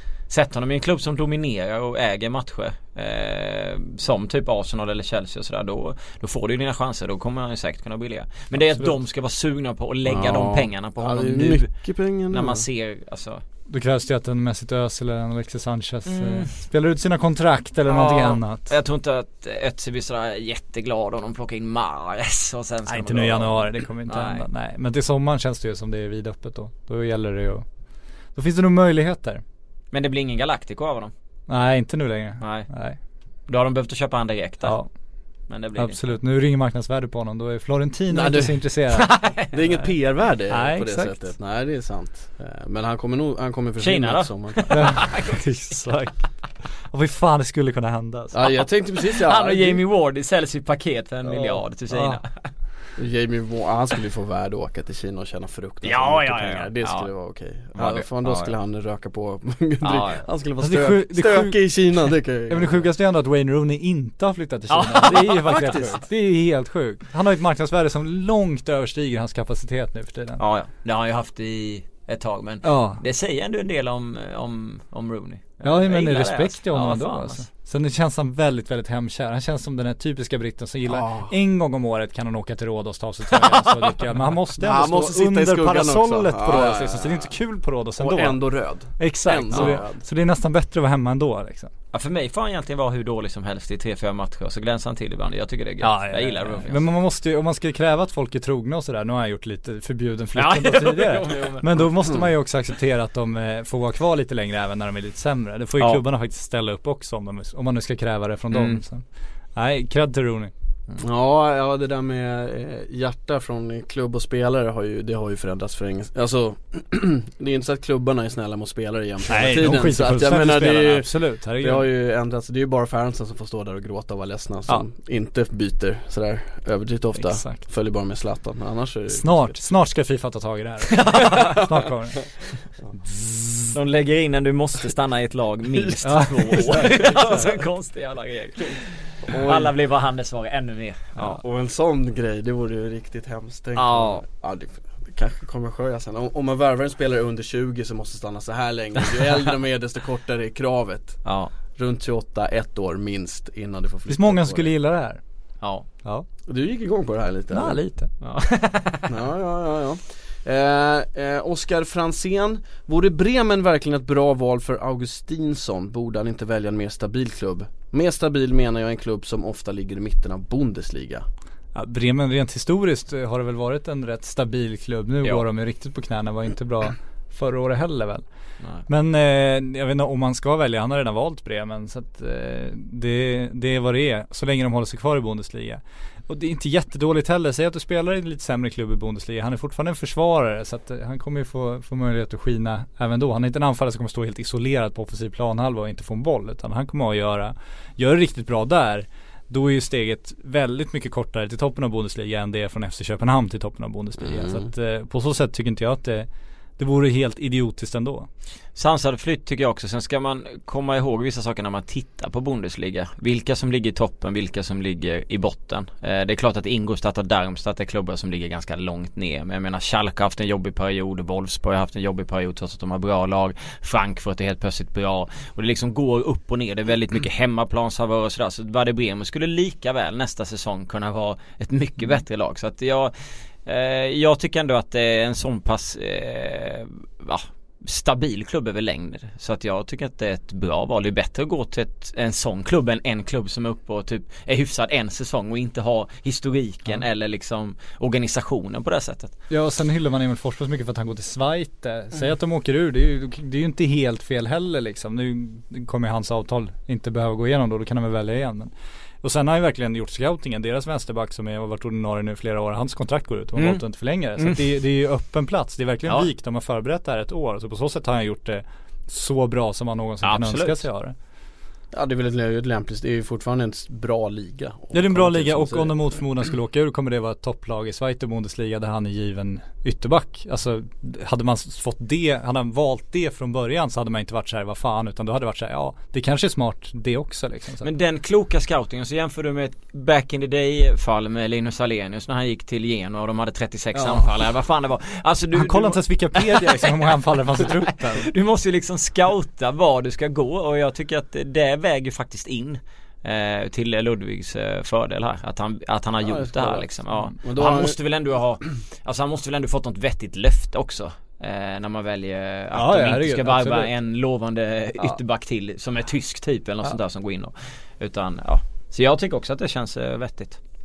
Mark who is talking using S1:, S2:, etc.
S1: Sätt honom i en klubb som dominerar och äger matcher. Eh, som typ Arsenal eller Chelsea och sådär. Då, då får du ju dina chanser. Då kommer han ju säkert kunna briljera. Men det är att de ska vara sugna på att lägga
S2: Ja.
S1: de pengarna på
S2: ja,
S1: honom
S2: pengar nu
S1: När man ser, alltså.
S3: Då krävs det ju att en Mesut Özil eller en Alexis Sanchez
S1: Mm.
S3: eh, spelar ut sina kontrakt eller någonting annat.
S1: Jag tror inte att Ötzi blir sådär jätteglad om de plockar in Mahrez och sen
S3: Nej inte nu i januari, det kommer inte
S1: Nej.
S3: hända. Nej men till sommaren känns det ju som det är vidöppet då. Då gäller det ju Då finns det nog möjligheter.
S1: Men det blir ingen Galactico av honom.
S3: Nej inte nu längre.
S1: Nej.
S3: Nej.
S1: Då har de behövt att köpa han direkt där.
S3: Ja
S1: Men det blir det
S3: absolut. Nu ringer marknadsvärde på honom. Då är Florentino
S2: Nej,
S3: inte
S2: du-
S3: så intresserad.
S2: Det är inget PR-värde
S3: Nej,
S2: på det
S3: exakt.
S2: sättet Nej det är sant Eh, Men han kommer nog, han kommer försvinna
S1: Kina då?
S3: Exakt. Och vad fan det skulle kunna hända alltså.
S2: Ja jag tänkte precis ja
S1: Han och Jamie Ward säljs i paket för en
S3: Ja.
S1: miljard till Kina.
S2: Jamie Warner, han skulle ju få värde att åka till Kina och tjäna fruktansvärt
S1: Ja,
S2: mycket
S1: ja, ja,
S2: pengar.
S1: ja.
S2: Det
S1: Ja.
S2: skulle vara okej.
S1: Ja,
S2: Ja, då
S1: ja,
S2: skulle
S1: ja.
S2: han röka på
S1: ja.
S2: Han skulle vara
S3: Alltså, det är
S2: stök, stökig i Kina, det kan jag
S3: Ja men det sjukaste är ändå att Wayne Rooney inte har flyttat till Kina. Det är ju faktiskt,
S2: faktiskt.
S3: sjukt. Det är ju helt sjukt. Han har ett marknadsvärde som långt överstiger hans kapacitet nu för tiden.
S1: Ja, ja. Det har han ju haft i ett tag men
S3: Ja.
S1: det säger ändå en del om, om, om Rooney.
S3: Ja men respekt
S1: alltså.
S3: till honom
S1: Ja,
S3: ändå
S1: fan,
S3: alltså. Sen det känns han väldigt, väldigt hemkär. Han känns som den här typiska britten som gillar
S2: Ja.
S3: En gång om året kan han åka till Rhodos, ta av sig tröjan och så dricka. Men han måste
S2: Ja,
S3: ändå
S2: han
S3: stå
S2: måste sitta i
S3: under parasollet
S2: också.
S3: på
S2: Ja,
S3: Rhodos
S2: ja,
S3: liksom. Så det är inte kul på Rhodos
S2: Och
S3: ändå.
S2: ändå röd.
S3: Exakt.
S2: ändå
S3: Så det,
S2: röd.
S3: så det är nästan bättre att vara hemma ändå liksom.
S1: Ja för mig får han egentligen vara hur dålig som helst i 3-4 matcher så glänser han till ibland. Jag tycker det är gött. jag gillar Rooney.
S3: Men man måste ju, om man ska kräva att folk är trogna och sådär, nu har jag gjort lite förbjuden
S1: Ja,
S3: flytten då
S1: jo,
S3: tidigare.
S1: jo, jo, men-
S3: då måste man ju också acceptera att de eh, får vara kvar lite längre även när de är lite sämre. Det får ju
S1: Ja.
S3: klubbarna faktiskt ställa upp också om, de, om man nu ska kräva det från
S1: Mm.
S3: dem. Så. Nej, cred till Rooney.
S2: Ja, ja det där med eh, hjärta från klubb och spelare har ju, det har ju förändrats för länge Alltså, det är inte så att klubbarna är snälla mot spelare jämt hela
S3: Nej,
S2: tiden
S3: de
S2: så
S3: skiter
S2: att, jag menar, det, är ju,
S3: absolut.
S2: det har ju ändrats, det är ju bara fansen som får stå där och gråta och vara ledsna som inte byter sådär överdrivet ofta
S3: Exakt.
S2: Följer bara med Zlatan, men annars är det
S3: Snart, snart ska Fifa ta tag i det här. snart kommer det.
S1: De lägger in en du måste stanna i ett lag minst
S3: Ja,
S1: två år. alltså en konstig jävla regel.
S2: Oj.
S1: Alla blir bara handelssvaga ännu mer.
S2: Ja, och en sån grej, det vore ju riktigt hemskt Tänk
S1: Ja.
S2: ja det, det kanske kommer ske sen om, om man värvar en spelare under 20 så måste stanna så här länge Ju äldre de är desto kortare är kravet
S1: Ja,
S2: Runt 28, ett år minst innan du får
S3: Det
S2: flytta
S3: finns många som skulle gilla det här.
S1: ja.
S3: Ja,
S2: Du gick igång på det här lite?
S3: ja lite.
S1: ja.
S2: Ja, ja, ja, ja. Eh, eh, Oskar Fransén, vore Bremen verkligen ett bra val för Augustinsson? Borde han inte välja en mer stabil klubb? Mer stabil menar jag en klubb som ofta ligger i mitten av Bundesliga
S3: Ja, Bremen rent historiskt eh, har det väl varit en rätt stabil klubb. Nu
S1: Ja.
S3: går de ju riktigt på knäna, var inte bra förra året heller väl.
S1: Nej.
S3: Men eh, jag vet inte om man ska välja, han har redan valt Bremen så att eh, det, det är vad det är. Så länge de håller sig kvar i Bundesliga. Och det är inte jättedåligt heller. Säg att du spelar i en lite sämre klubb i Bundesliga. Han är fortfarande en försvarare så att eh, han kommer ju få, få möjlighet att skina även då. Han är inte en anfallare som kommer stå helt isolerad på offensiv planhalva och inte få en boll. Utan han kommer att göra, göra riktigt bra där. Då är ju steget väldigt mycket kortare till toppen av Bundesliga än det är från FC Köpenhamn till toppen av Bundesliga.
S2: Mm.
S3: Så att eh, på så sätt tycker inte jag att det, det vore helt idiotiskt ändå.
S1: Sansad flytt tycker jag också. Sen ska man komma ihåg vissa saker när man tittar på Bundesliga. Vilka som ligger i toppen, vilka som ligger i botten. Eh, det är klart att Ingolstadt och Darmstadt är klubbar som ligger ganska långt ner. Men jag menar Schalke har haft en jobbig period, Wolfsburg har haft en jobbig period trots att de har bra lag. Frankfurt är helt plötsligt bra. Och det liksom går upp och ner. Det är väldigt mycket hemmaplanshavare och sådär. Så Werder Bremen skulle lika väl nästa säsong kunna vara ett mycket bättre lag. Så att jag jag tycker ändå att det är en sån pass eh, va, stabil klubb över längd. Så att jag tycker att det är ett bra val. Det är bättre att gå till ett, en sån klubb än en klubb som är uppe och typ är hyfsad en säsong och inte ha historiken eller liksom organisationen på det sättet.
S3: Ja och sen hyllar man Emil Forsberg så mycket för att han går till Schweiz. Säg att de åker ur, det är, ju, det är ju inte helt fel heller liksom. Nu kommer hans avtal inte behöva gå igenom då, då kan de väl välja igen. Men. Och sen har han verkligen gjort scoutingen. Deras vänsterback som är, har varit ordinarie nu i flera år, hans kontrakt går ut och har
S1: Mm.
S3: valt att inte förlänga det. Så
S1: Mm.
S3: det, det är ju öppen plats. Det är verkligen
S1: Ja.
S3: vikt. De har förberett det här ett år. Så på så sätt har han gjort det så bra som man någonsin kan
S1: Absolut.
S3: önska sig ha det.
S2: Ja det är väl ett, lämpligt, det är ju fortfarande en bra liga
S3: Ja det är en bra liga och om de mot förmodan skulle åka ur kommer det vara ett topplag i Schweiz och Bundesliga där han är given ytterback. Alltså hade man fått det, hade han valt det från början så hade man inte varit såhär, vad fan, utan då hade det varit såhär, ja det kanske är smart det också liksom. Så.
S1: Men den kloka scoutingen så jämför du med ett back in the day fall med Linus Alenius när han gick till Genoa och de hade 36
S3: Ja.
S1: anfallare. Vad fan det var. Alltså du,
S3: han kollar inte ens Wikipedia liksom hur många anfallare fanns i truppen.
S1: du måste ju liksom scouta var du ska gå och jag tycker att det väger faktiskt in. Eh, till Ludvigs eh, fördel här. Att han, att han har
S2: Ja,
S1: gjort det här liksom. Ja.
S2: Då
S1: han
S2: har-
S1: måste väl ändå ha Alltså han måste väl ändå fått något vettigt löfte också. Eh, när man väljer att
S3: Ja,
S1: de
S3: ja,
S1: inte ska varva
S3: absolut.
S1: en lovande
S3: Ja.
S1: ytterback till som är tysk typ eller något
S3: Ja.
S1: sånt där som går in och Utan ja Så jag tycker också att det känns eh, vettigt